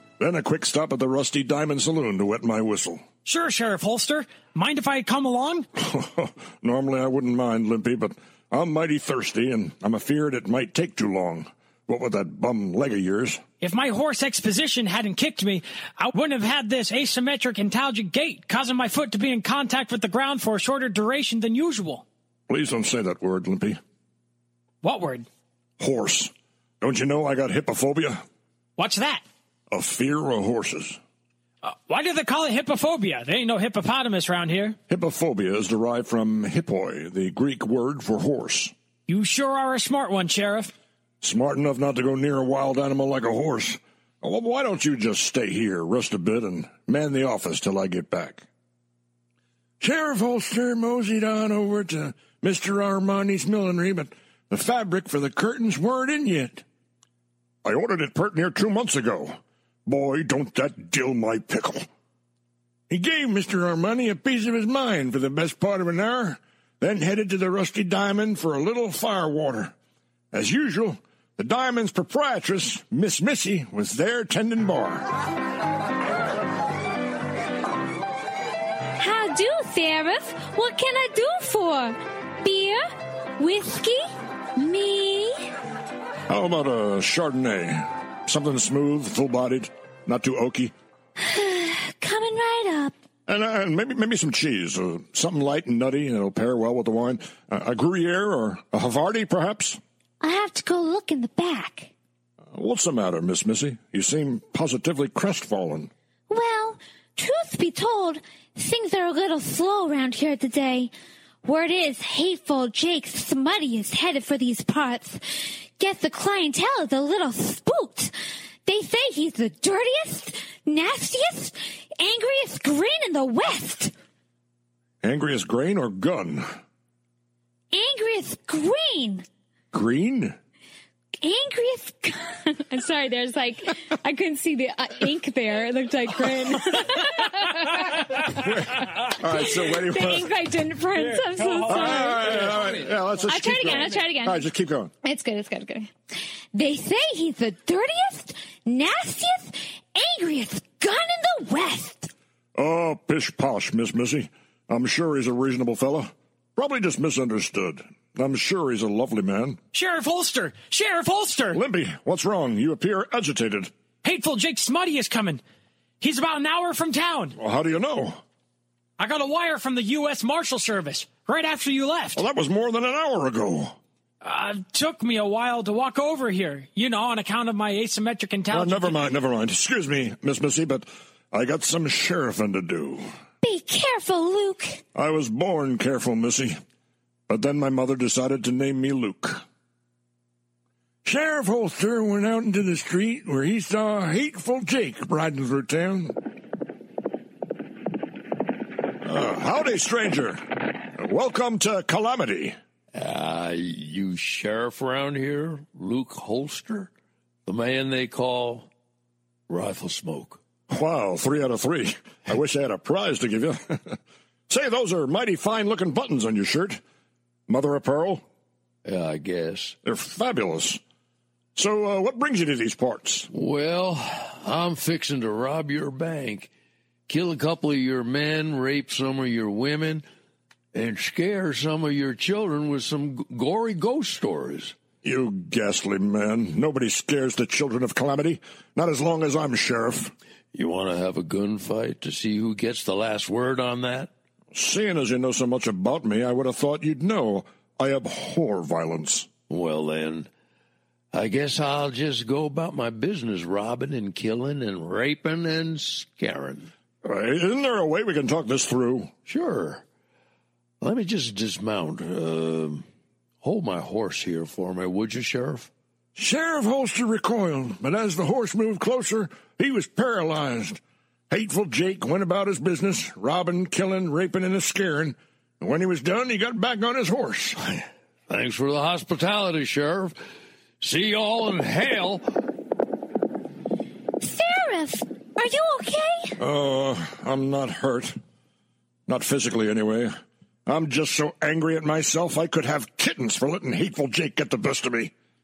Then a quick stop at the Rusty Diamond Saloon to wet my whistle. Sure, Sheriff Holster. Mind if I come along? Normally I wouldn't mind, Limpy, but I'm mighty thirsty, and I'm afeard it might take too long. What with that bum leg of yours? If my horse Exposition hadn't kicked me, I wouldn't have had this asymmetric antalgic gait, causing my foot to be in contact with the ground for a shorter duration than usual. Please don't say that word, Limpy. What word? Horse. Don't you know I got hippophobia? What's that? A fear of horses. Uh, why do they call it hippophobia? There ain't no hippopotamus around here. Hippophobia is derived from hippoi, the Greek word for horse. You sure are a smart one, Sheriff. Smart enough not to go near a wild animal like a horse. Oh, well, why don't you just stay here, rest a bit, and man the office till I get back? Sheriff Holster moseyed on over to Mr. Armani's millinery, but the fabric for the curtains weren't in yet. I ordered it pert near two months ago. Boy, don't that dill my pickle. He gave Mr. Armani a piece of his mind for the best part of an hour, then headed to the Rusty Diamond for a little firewater. As usual, the Diamond's proprietress, Miss Missy, was there tending bar. How do, Sheriff? What can I do for? Beer? Whiskey? Me? How about a Chardonnay? Something smooth, full-bodied, not too oaky. Coming right up. And, uh, and maybe maybe some cheese, uh, something light and nutty, and it'll pair well with the wine. Uh, a Gruyere or a Havarti, perhaps. I have to go look in the back. Uh, what's the matter, Miss Missy? You seem positively crestfallen. Well, truth be told, things are a little slow around here today. Word is, hateful Jake Smutty is headed for these parts. Guess the clientele is a little spooked. They say he's the dirtiest, nastiest, angriest green in the West. Angriest grain or gun? Angriest green. Green? Angriest. I'm sorry, there's like, I couldn't see the uh, ink there. It looked like green. All right, so what do you the ink I didn't print. I'm so sorry. right, all right. Yeah, let's just I'll try keep it again, going. I'll try it again. All right, just keep going. It's good, it's good, it's good. They say he's the dirtiest, nastiest, angriest gun in the West. Oh, pish posh, Miss Missy. I'm sure he's a reasonable fellow. Probably just misunderstood. I'm sure he's a lovely man. Sheriff Holster! Sheriff Holster! Limpy, what's wrong? You appear agitated. Hateful Jake Smutty is coming. He's about an hour from town. Well, how do you know? I got a wire from the U.S. Marshal Service right after you left. Well, that was more than an hour ago. Uh, took me a while to walk over here, you know, on account of my asymmetric Uh, intelligence. never mind, never mind. Excuse me, Miss Missy, but I got some sheriffing to do. Be careful, Luke. I was born careful, Missy. But then my mother decided to name me Luke. Sheriff Holster went out into the street where he saw hateful Jake riding through town. Uh, howdy, stranger. Welcome to Calamity. Uh, you sheriff around here, Luke Holster, the man they call Riflesmoke. Wow, three out of three. I wish I had a prize to give you. Say, those are mighty fine looking buttons on your shirt. Mother of pearl? Yeah, I guess. They're fabulous. So, uh, what brings you to these parts? Well, I'm fixing to rob your bank, kill a couple of your men, rape some of your women, and scare some of your children with some g- gory ghost stories. You ghastly man. Nobody scares the children of Calamity. Not as long as I'm sheriff. You want to have a gunfight to see who gets the last word on that? Seeing as you know so much about me, I would have thought you'd know. I abhor violence. Well, then, I guess I'll just go about my business robbing and killing and raping and scaring. Uh, isn't there a way we can talk this through? Sure. Let me just dismount. Uh, hold my horse here for me, would you, Sheriff? Sheriff Holster recoiled, but as the horse moved closer, he was paralyzed. Hateful Jake went about his business, robbing, killing, raping, and scaring. And when he was done, he got back on his horse. Thanks for the hospitality, Sheriff. See y'all in hell. Sheriff, are you okay? Uh, I'm not hurt. Not physically, anyway. I'm just so angry at myself I could have kittens for letting hateful Jake get the best of me.